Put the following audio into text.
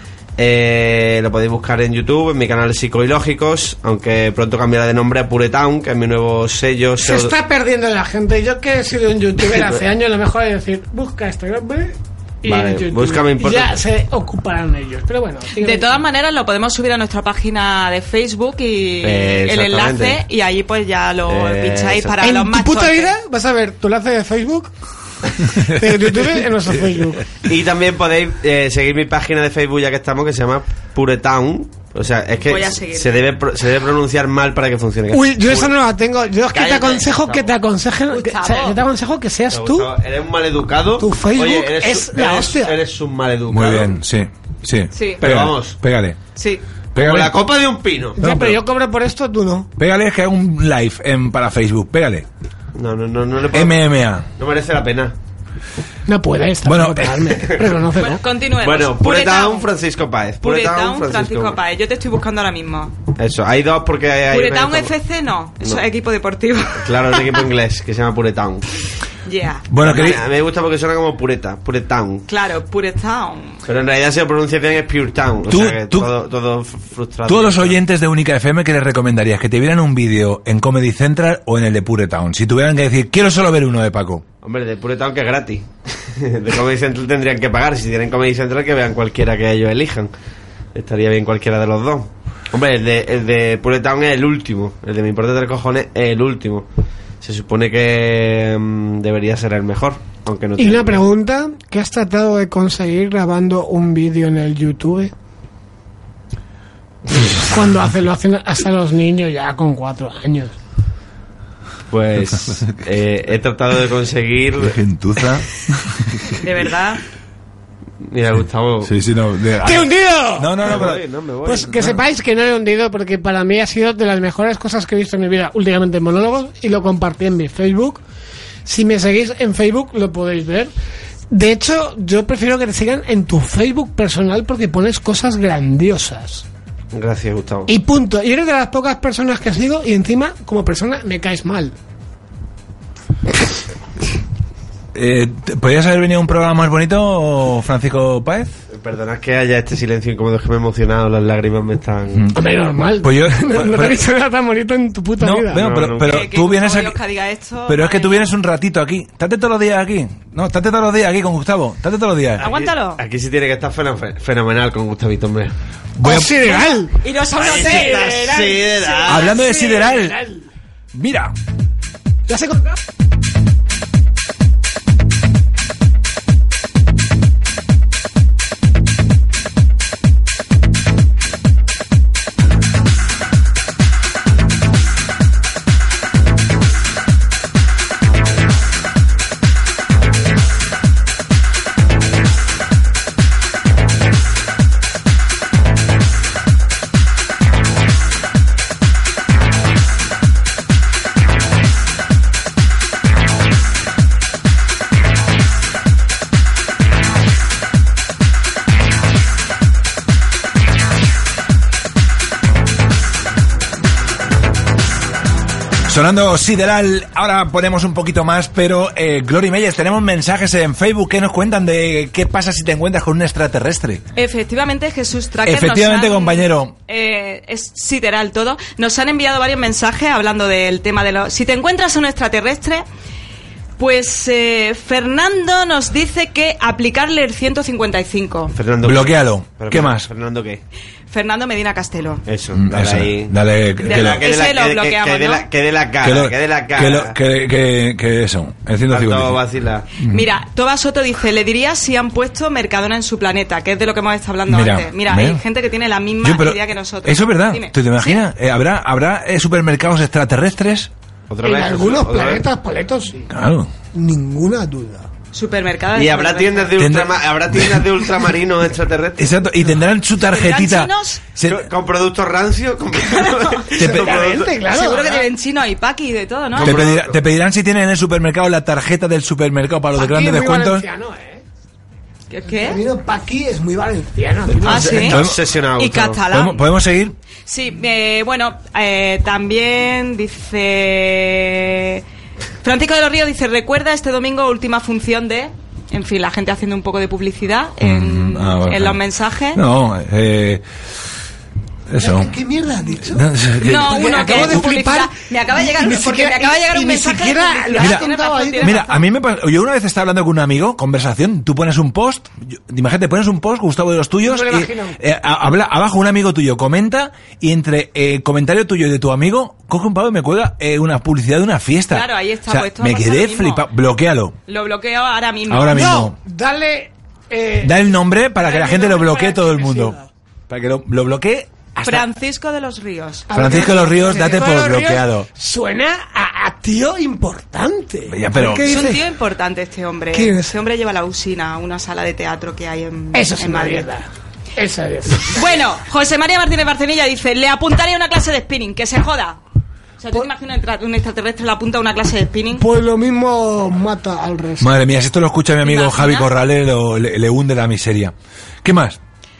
Eh, lo podéis buscar en YouTube, en mi canal Psicoilógicos, aunque pronto cambiará de nombre a Puretown, que es mi nuevo sello. Se pseudo- está perdiendo la gente. Yo que he sido un youtuber hace años, lo mejor es decir, busca este nombre y Vale, YouTube. busca Me Importa. Ya se ocuparán ellos, pero bueno. De todas maneras lo podemos subir a nuestra página de Facebook y Eh, el exactamente. enlace y ahí pues ya lo Eh, pincháis exacto. para los En más tu puta torpes. vida vas a ver tu enlace de Facebook, de YouTube en nuestro Facebook. Y también podéis eh, seguir mi página de Facebook ya que estamos, que se llama Puretown. O sea, es Voy que a seguir. se debe, pro- se debe pronunciar mal para que funcione. Uy, yo esa no la tengo. Yo es que te Cállate, aconsejo que te Gustavo. aconsejen. que- o sea, Gustavo. yo te aconsejo que seas Me tú. gustaba. Eres un maleducado. Tu Facebook Oye, eres es un- la eres- hostia. Eres un maleducado. Muy bien, sí. Sí. Sí. Pero Pégale, vamos. Pégale. Sí. Como Pégale. la copa de un pino. Ya, No, pero pero- yo cobro por esto, tú no. Pégale, que hago un live en, para Facebook. Pégale. No, no, no, no le puedo- MMA. No merece la pena. No puedes. tampoco Bueno, eh, pagarme. Reconócelo. Bueno, continuemos. Bueno, Puretown Francisco Páez. Puretown, Francisco Paez. Yo te estoy buscando ahora mismo. Eso, hay dos porque hay. hay Puretown hay- FC no, eso No. es equipo deportivo. Claro, es un equipo inglés que se llama Puretown. Yeah. Bueno, queréis. Me gusta porque suena como pureta, Puretown. Claro, Puretown. Pero en realidad si lo pronuncia bien es Pure Town. O Tú- sea que tú- todo, todo f- frustrado. Todos los oyentes de Única FM, que les recomendarías? ¿Que te vieran un vídeo en Comedy Central o en el de Pure Town? Si tuvieran que decir, quiero solo ver uno de Paco. Hombre, de Pure Town que es gratis. De Comedy Central tendrían que pagar. Si tienen Comedy Central, que vean cualquiera que ellos elijan. Estaría bien cualquiera de los dos. Hombre, el de, el de Pure Town es el último. El de Mi Importa Tres Cojones es el último. Se supone que mm, debería ser el mejor. Aunque no Y tiene- una pregunta, ¿qué has tratado de conseguir grabando un vídeo en el YouTube? Cuando hacen, lo hacen hasta los niños ya con cuatro años. Pues eh, he tratado de conseguir. Qué gentuza. De verdad. Mira, Gustavo. Sí, sí, no. de- Ah. ¡Te he hundido! No, no, Me no, voy, pero. no me voy. Pues que sepáis que no he hundido porque para mí ha sido de las mejores cosas que he visto en mi vida últimamente en monólogos y lo compartí en mi Facebook. Si me seguís en Facebook lo podéis ver. De hecho, yo prefiero que te sigan en tu Facebook personal porque pones cosas grandiosas. Gracias, Gustavo. Y punto. Yo eres de las pocas personas que sigo y encima, como persona, me caes mal. Eh, ¿te- ¿Podrías haber venido un programa más bonito, Francisco Páez? Perdonad que haya este silencio incómodo, es que me he emocionado, las lágrimas me están. Hombre, normal. Pues yo- no, no te pero- he dicho nada tan bonito en tu puta No, vida. bueno, No, pero, no. pero Que- que tú vienes Gustavo aquí. Yosca diga esto, Pero es que tú madre vienes un ratito aquí. Estate todos los días aquí. No, estate todos los días aquí con Gustavo. Estate todos los días. Aguántalo. Aquí sí tiene que estar fenomen- fenomenal con Gustavito, hombre. Voy a- Consideral. Y no solo Ay, te- está sideral. Hablando de sideral. Mira. ¿Ya se contó? Sonando Sideral, ahora ponemos un poquito más, pero eh, Glory Meyers, tenemos mensajes en Facebook que nos cuentan de qué pasa si te encuentras con un extraterrestre. Efectivamente, Jesús Tracker. Efectivamente, nos han- compañero. eh, es sideral todo. Nos han enviado varios mensajes hablando del tema de los. Si te encuentras un extraterrestre, pues eh, Fernando nos dice que aplicarle el 155. Fernando. Bloquéalo. Pero, ¿Qué pero, más? Fernando, ¿qué? Fernando Medina Castelo. Eso, Mm, dale eso, ahí. dale, que- Que que la- lo- que de Ese la- lo que de- que- bloqueamos, que de la- ¿no? Que de la cara, que, lo- de la que lo- cara. que- que- que eso, el Tanto 155. vacila. Mira, Toba Soto dice, le diría si han puesto Mercadona en su planeta, que es de lo que hemos estado hablando Mira, antes. Mira, mira. hay gente que tiene la misma Yo, pero- idea que nosotros. Eso es verdad. Dime. ¿Tú te imaginas? Eh, ¿Habrá, habrá eh, supermercados extraterrestres? Otra En vez, algunos otra vez. planetas, paletos, sí. Claro. Ninguna duda. Supermercado. Y habrá tiendas de, Tendrá- ultrama- habrá tiendas de ultramarinos extraterrestres. Exacto. Y tendrán su tarjetita. chinos? Se- Con, con productos rancios. Con, con Te pe- productos- Claramente, claro. Seguro que tienen chino y paqui y de todo, ¿no? te, pedirá- te pedirán si tienen en el supermercado la tarjeta del supermercado para los de Aquí grandes es muy descuentos. valenciano, ¿eh? ¿Qué? El qué? vino Paqui es muy valenciano. tío. Ah, sí. Está obsesionado, Y Gustavo. ¿Podemos, catalán. podemos seguir? Sí, eh, bueno, eh, también dice... Francisco de los Ríos dice, recuerda este domingo última función de... En fin, la gente haciendo un poco de publicidad en, Mm, ah, bueno. en los mensajes. No, eh, eso. ¿Qué mierda has dicho? No, es que- No, Porque uno acabo que de es flipar publicidad. Me acaba de llegar, y ni porque siquiera- me acaba de llegar y- un y ni mensaje. de siquiera publicidad. lo has Tienes contado razón, ahí. tienes Mira, razón. a mí me pasa- yo una vez estaba hablando con un amigo, conversación, tú pones un post, yo- imagínate, pones un post, Gustavo de los tuyos, No me lo y, imagino. eh, a- habla, abajo un amigo tuyo comenta, y entre eh, comentario tuyo y de tu amigo, coge un pavo y me cuelga eh, una publicidad de una fiesta. Claro, ahí está, O sea, pues, esto me ha pasado quedé lo mismo. flipado, bloquealo. Lo bloqueo ahora mismo. Ahora No, mismo. dale. eh, Da el nombre para que la Dale gente lo nombre bloquee para todo que el me mundo. siga. Para que lo, lo bloquee hasta... Francisco de los Ríos. a Francisco de los Ríos, date Francisco de por los Ríos bloqueado. Suena a, a tío importante. Ya, pero- ¿Por qué Es un dice? tío importante este hombre. ¿Quién es? Este hombre lleva la usina, una sala de teatro que hay en, Eso es en una Madrid. mierda. Eso es. Bueno, José María Martínez Barcenilla dice, le apuntaré a una clase de spinning, que se joda. O sea, ¿tú te imaginas entrar- un extraterrestre le apunta a una clase de spinning? Pues lo mismo mata al resto. Madre mía, si esto lo escucha mi amigo ¿Te imaginas? Javi Corrales, lo- le, le hunde la miseria. ¿Qué más?